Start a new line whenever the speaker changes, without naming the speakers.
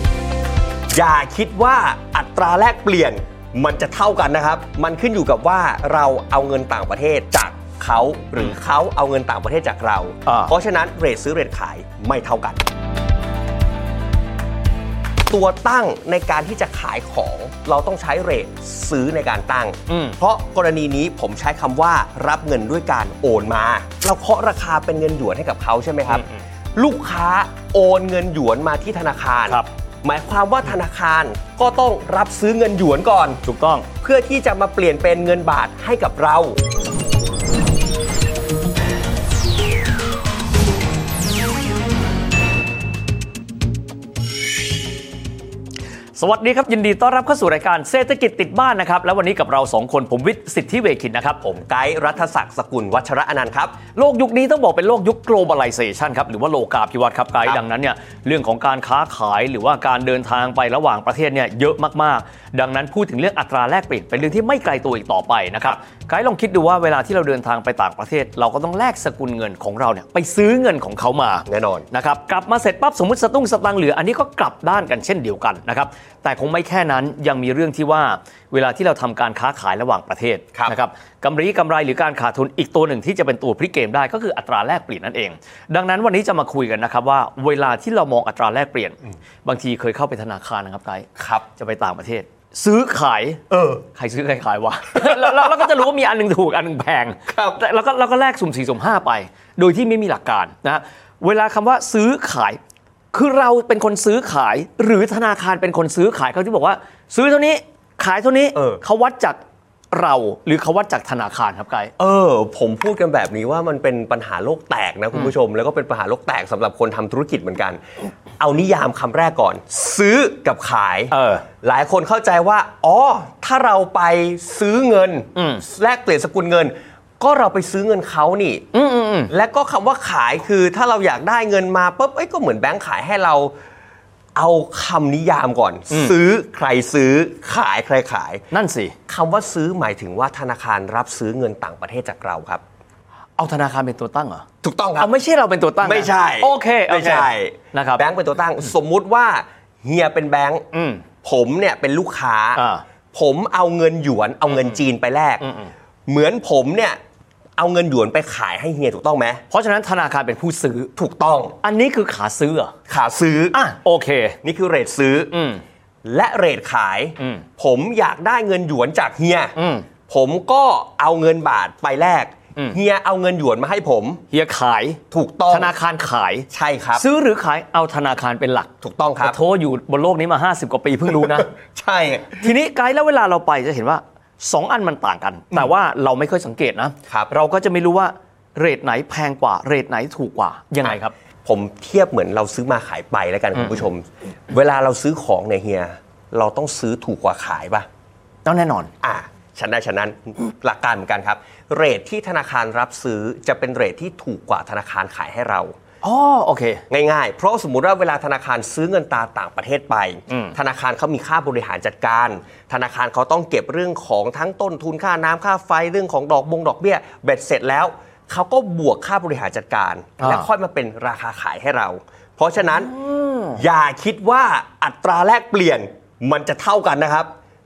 อย่าคิดว่าอัตราแลกเปลี่ยนมันจะเท่ากันนะครับ มันขึ้นอยู่กับว่าเราเอาเงินต่างประเทศจากเขาหรือเขาเอาเงินต่างประเทศจากเรา
อ่า
เพราะฉะนั้นเรทซื้อเรทขายไม่เท่ากัน ตัวตั้งในการที่จะขายของเราต้องใช้เรทซื้อในการตั้ง เพราะกรณีนี้ผมใช้คำว่ารับเงินด้วยการโอนมา เราเคาะราคาเป็นเงินหยวนให้กับเขาใช่ไหมครับ ลูกค้าโอนเงินหยวนมาที่ธนาคาร
ครับ
หมายความว่าธนาคารก็ต้องรับซื้อเงินหยวนก่อน
ถูกต้อง
เพื่อที่จะมาเปลี่ยนเป็นเงินบาทให้กับเรา
สวัสดีครับ ยินดีต้อนรับเข้าสู่รายการเศรษฐกิจติดบ้านนะครับ และวันนี้กับเราสองคนผมวิทย์สิทธิเวคินนะครับ ผม
ไกด์รัฐศักดิ์สกุลวัชระอนันต์ครับ
โลกยุคนี้ต้องบอกเป็นโลกยุค globalization ครับ หรือว่าโลกาภิวัตน์ครับ
ค
ไก
รั
ด์
บ
ดังนั้นเนี่ยเรื่องของการค้าขายหรือว่าการเดินทางไประหว่างประเทศเนี่ยเยอะมากๆ ดังนั้นพูดถึงเรื่องอัตราแลกเปลี่ยนเป็นเรื่องที่ไม่ไกลตัวอีกต่อไปนะครับไกด์ลองคิดดูว่าเวลาที่เราเดินทางไปต่างประเทศ เราก็ต้องแลกสกุลเงินของเราเนี่ยไปซื้อเงินของเขามา
แน่นอน
นะครับกลับมาเสร็จปั๊บสมมติสตุ้งสตังค์เหลืออันนี้ก็กลับด้านกันเช่นเดียวกันนะครับแต่คงไม่แค่นั้นยังมีเรื่องที่ว่าเวลาที่เราทำการค้าขายระหว่างประเทศ
ครับ
นะครับกำไรกำไรหรือการขาดทุนอีกตัวหนึ่งที่จะเป็นตัวพลิกเกมได้ก็คืออัตราแลกเปลี่ยนนั่นเอง ดังนั้นวันนี้จะมาคุยกันนะครับว่าเวลาที่เรามองอัตราแลกเปลี่ยน บางทีเคยเข้าไปธนาคารนะครับไกด์
ครับ
จะไปต่างประเทศ ซื้อขาย
เออ
ใครซื้อใครขายวะ แล้วเราเราก็จะรู้ว่ามีอันหนึงถูกอันหนึงแพง
ครับ
แต่เราก็เราก็แลกสุ่มสี่สุ่มห้าไป โดยที่ไม่มีหลักการนะฮะเวลาคำว่าซื้อขาย คือเราเป็นคนซื้อขาย หรือธนาคารเป็นคนซื้อขายเขาที่บอกว่า ซื้อเท่านี้ขายเท่านี้
เออ
เขาวัดจากเราหรือเขาวัดจากธนาคารครับไกด์
เออ ผมพูดกันแบบนี้ว่ามันเป็นปัญหาโลกแตกนะคุณผู้ชม แล้วก็เป็นปัญหาโลกแตกสำหรับคนทำธุรกิจเหมือนกัน เอานิยามคำแรกก่อน ซื้อกับขาย
เออ
หลายคนเข้าใจว่า อ๋อ ถ้าเราไปซื้อเงิน
อืม
แลกเปลี่ยนสกุลเงิน ก็เราไปซื้อเงินเขานี่
อืมอืมอืม
และก็คำว่าขายคือถ้าเราอยากได้เงินมาปุ๊บเอ้ยก็เหมือนแบงค์ขายให้เรา เอาคำนิยามก่อน
อืม
ซื้อใครซื้อขายใครขาย
นั่นสิ
คำว่าซื้อหมายถึงว่าธนาคารรับซื้อเงินต่างประเทศจากเราครับ
เอาธนาคารเป็นตัวตั้งเหรอ
ถูกต้องครับ
เอาไม่ใช่เราเป็นตัวตั้งนะ
ไม่ใช่
โอเคโอเค
ไม่ใช่
นะครับ
แบงค์เป็นตัวตั้ง สมมุติว่าเฮียเป็นแบงค์
อืม
ผมเนี่ยเป็นลูกค้า
อ่า
ผมเอาเงินหยวนเอาเงินจีนไปแลก
อืมอืม
เหมือนผมเนี่ยเอาเงินหยวนไปขายให้เฮียถูกต้องไหม
เพราะฉะนั้นธนาคารเป็นผู้ซื้อ
ถูกต้อง
อันนี้คือขาซื้อเหรอ
ขาซื้ออ
อ่ะโอเค
นี่คือเรทซื้ออ
อืม
และเรทขาย
อืม
ผมอยากได้เงินหยวนจากเฮีย
อืม
ผมก็เอาเงินบาทไปแลก
อืม
เฮียเอาเงินหยวนมาให้ผม
เฮียขาย
ถูกต้อง
ธนาคารขาย
ใช่ครับ
ซื้อหรือขายเอาธนาคารเป็นหลัก
ถูกต้องค
ข
รั
อบ โทษอยู่บนโลกนี้มา 50 กว่าปีเพิ่งรู้นะ
ใช่
ทีนี้ไกด์แล้วเวลาเราไปจะเห็นว่า 2 อันมันต่างกัน แต่ว่าเราไม่ค่อยสังเกตนะครับ เราก็จะไม่รู้ว่าเรทไหนแพงกว่า เรทไหนถูกกว่า ยังไงครับ
ผมเทียบเหมือนเราซื้อมาขายไปแล้วกันคุณผู้ชม เวลาเราซื้อของเนี่ยเฮีย เราต้องซื้อถูกกว่าขายป่ะ
แล้วแน่นอน
อ่าฉันได้ฉันนั้นหลักการเหมือนกันครับ เรทที่ธนาคารรับซื้อจะเป็นเรทที่ถูกกว่าธนาคารขายให้เรา
อ๋อโอเค
ง่ายๆ เพราะสมมุติว่าเวลาธนาคารซื้อเงินตาต่างประเทศไป
อืม
ธนาคารเขามีค่าบริหารจัดการ ธนาคารเขาต้องเก็บเรื่องของทั้งต้นทุนค่าน้ำค่าไฟเรื่องของดอกบงดอกเบี้ยเบ็ดเสร็จแล้ว เขาก็บวกค่าบริหารจัดการ
อ่า
แล้วค่อยมาเป็นราคาขายให้เรา เพราะฉะนั้นอย่าคิดว่าอัตราแลกเปลี่ยนมันจะเท่ากันนะครับ